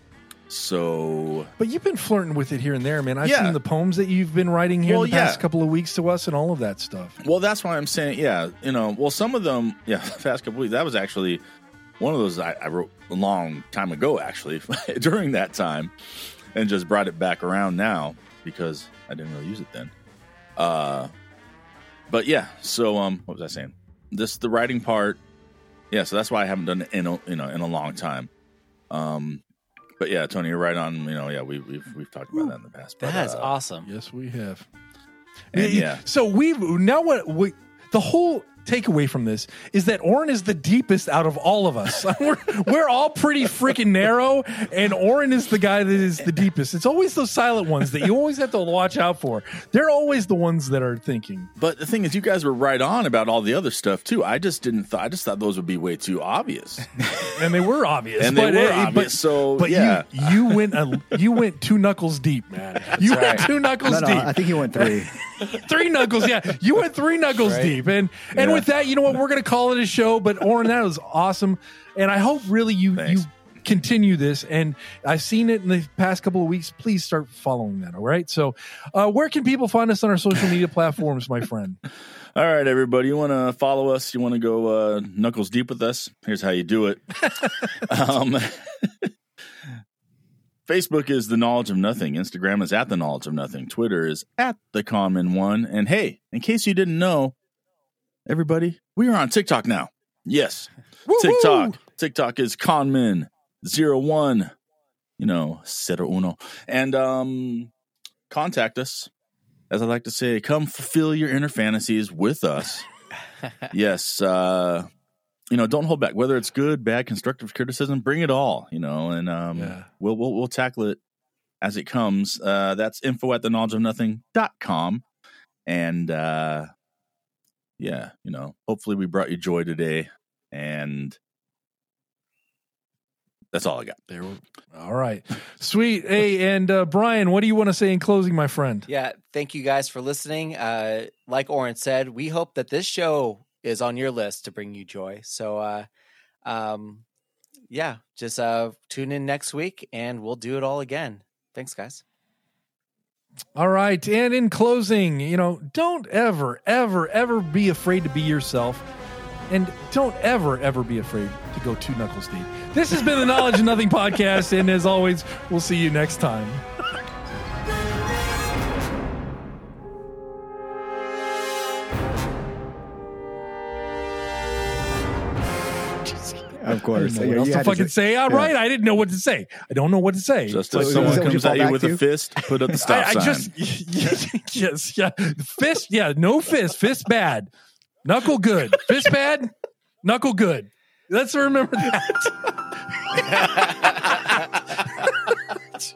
so But you've been flirting with it here and there, man. I've Yeah. seen the poems that you've been writing here Well, the past yeah. couple of weeks to us and all of that stuff. Well, that's why I'm saying, yeah, you know, well, some of them, yeah, the past couple weeks, that was actually one of those I, I wrote a long time ago, actually, during that time, and just brought it back around now because I didn't really use it then. Uh, but yeah, so um, what was I saying? This the writing part, yeah. So that's why I haven't done it in a, you know in a long time. Um, but yeah, Tony, you're right on. You know, yeah, we, we've we've talked about that in the past. But, That's uh, awesome. Yes, we have. And yeah. So we now what we the whole takeaway from this is that Oren is the deepest out of all of us. we're, we're all pretty freaking narrow, and Oren is the guy that is the deepest. It's always those silent ones that you always have to watch out for. They're always the ones that are thinking. But the thing is, you guys were right on about all the other stuff too. I just didn't. Th- I just thought those would be way too obvious, and they were obvious. and they but, were uh, obvious. But, so but yeah, you you went a, you went two knuckles deep, man. You went two knuckles No, no, deep. I think you went three. three knuckles. Yeah, you went three knuckles Right. deep, and and Yeah. With that, you know what? We're gonna call it a show. But Oren, that was awesome, and I hope really you Thanks. you continue this. And I've seen it in the past couple of weeks. Please start following that. All right. So, uh, where can people find us on our social media platforms, my friend? All right, everybody. You want to follow us? You want to go uh, knuckles deep with us? Here's how you do it. um, Facebook is the knowledge of nothing. Instagram is at the knowledge of nothing. Twitter is at the KONMen one. And hey, in case you didn't know, everybody, we are on TikTok now. Yes, TikTok. TikTok is KONMen zero one. You know, cero uno, and um, contact us. As I like to say, come fulfill your inner fantasies with us. yes, uh, you know, don't hold back. Whether it's good, bad, constructive criticism, bring it all. You know, and um, Yeah. we'll, we'll we'll tackle it as it comes. Uh, that's info at the knowledge of nothing dot com, and uh, yeah, you know, hopefully we brought you joy today, and that's all I got. There. we- All right. Sweet. Hey, and uh, Brian, what do you want to say in closing, my friend? Yeah, thank you guys for listening. Uh, like Oren said, we hope that this show is on your list to bring you joy. So, uh, um, yeah, just uh, tune in next week and we'll do it all again. Thanks, guys. All right. And in closing, you know, don't ever, ever, ever be afraid to be yourself. And don't ever, ever be afraid to go two knuckles deep. This has been the Knowledge of Nothing podcast. And as always, we'll see you next time. Of course. What else to fucking say. All right, yeah. I didn't know what to say. I don't know what to say. Just like someone comes at you with a fist, put up the stop I, sign. I just yes, yeah. Fist, yeah, no fist. Fist bad. Knuckle good. Fist bad. Knuckle good. Let's remember that.